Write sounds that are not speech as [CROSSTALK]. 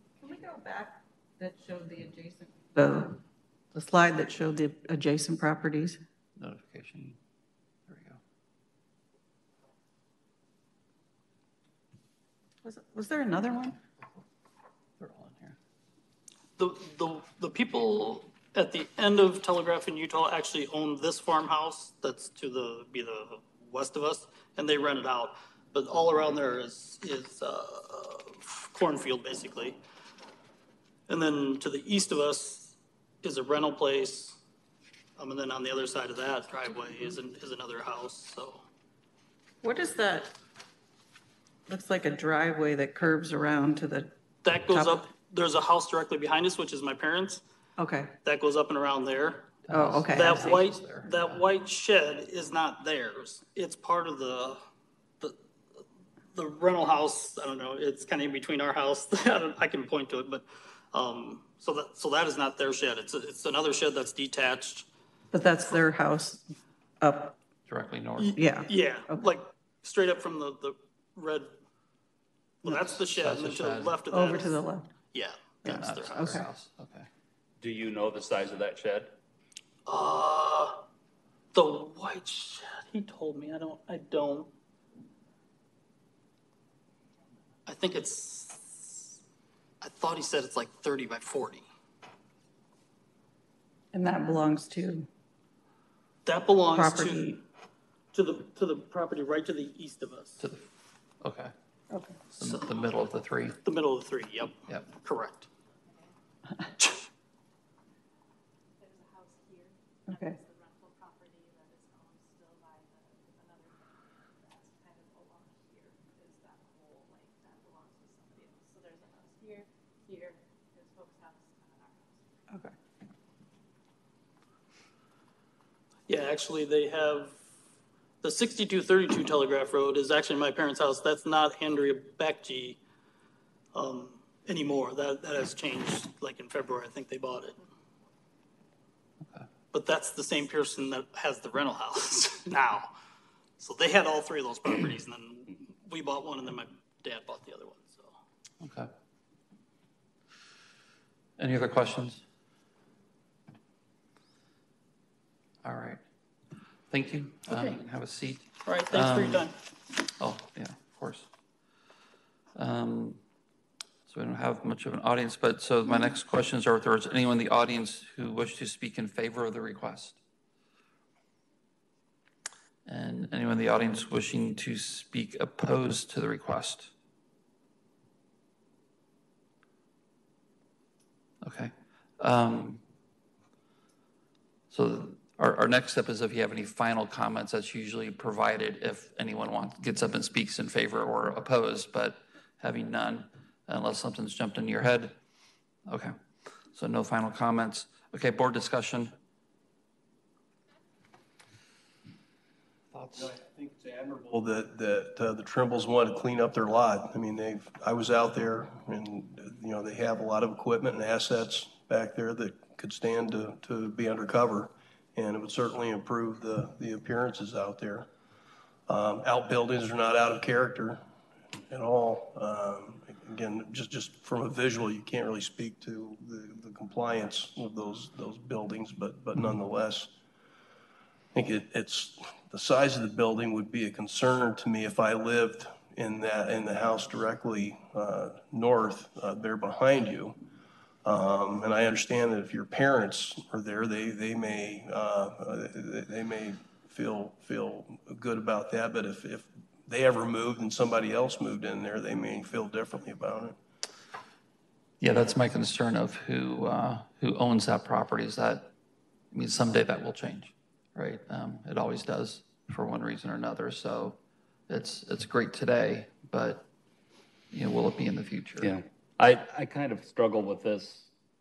Can we go back that showed the adjacent, the, the slide that showed the adjacent properties? Notification, there we go. Was, was there another one? They're all in here. The, the, the people at the end of Telegraph in Utah actually own this farmhouse that's to the, be the west of us, and they rent it out. But all around there is, is, uh, cornfield, basically. And then to the east of us is a rental place. Um, and then on the other side of that driveway is, an- is another house, so. What is that? Looks like a driveway that curves around to the, That goes Top. up, there's a house directly behind us, which is my parents'. Okay, That goes up and around there. oh, okay. That white, that white shed is not theirs. It's part of the, the, the rental house. I don't know, it's kind of in between our house. [LAUGHS] I I can point to it, but, um, so that, so that is not their shed. It's, a- it's another shed that's detached. But that's their house up, Directly north. yeah. Yeah, like straight up from the, the red, well, that's the shed, and then That's to the the shed. left of that. Over is- to the left. Yeah, that's their That's house. Okay. house, okay. Do you know the size of that shed? Uh, the white shed, he told me, I don't, I don't. I think it's, I thought he said it's like thirty by forty. And that belongs to, That belongs to, Property. to the, to the property right to the east of us, To the, okay, okay. So the middle of the three, the middle of the three, yep, yep. correct. [LAUGHS] Okay. the rental property that is owned still by the, another family that's kind of along here, is that whole, like, that belongs to somebody else. So there's a house here, here, his folks' house, and then our house. Okay. Yeah, actually, they have, the sixty-two thirty-two Telegraph Road is actually my parents' house. That's not Andrea Beckgy, um, anymore. That, that has changed, like in February, I think they bought it. But that's the same person that has the rental house [LAUGHS] now. So they had all three of those properties, and then we bought one, and then my dad bought the other one, so. Okay. Any other questions? All right. thank you. Um, Okay. Have a seat. All right, thanks for your time. Oh, yeah, of course. Um, we don't have much of an audience, but so my next questions are if there's anyone in the audience who wish to speak in favor of the request? And anyone in the audience wishing to speak opposed to the request? Okay. Um, So our, our next step is if you have any final comments, that's usually provided if anyone wants, gets up and speaks in favor or opposed, but having none, unless something's jumped into your head. Okay, so no final comments. Okay, board discussion. Thoughts? I think it's admirable that, that uh, the Trimbles want to clean up their lot. I mean, they've, I was out there and, you know, they have a lot of equipment and assets back there that could stand to, to be undercover. And it would certainly improve the, the appearances out there. Um, Outbuildings are not out of character at all. Um, Again, just, just from a visual, you can't really speak to the, the compliance of those, those buildings, but, but nonetheless, I think it, it's, the size of the building would be a concern to me if I lived in that, in the house directly uh, north, uh, there behind you. Um, And I understand that if your parents are there, they, they may, uh, they they may feel, feel good about that, but if, if they ever moved and somebody else moved in there, they may feel differently about it. Yeah, that's my concern of who, uh, who owns that property is that, I mean, someday that will change, right? Um, It always does for one reason or another. So it's, it's great today, but, you know, will it be in the future? Yeah, I, I kind of struggle with this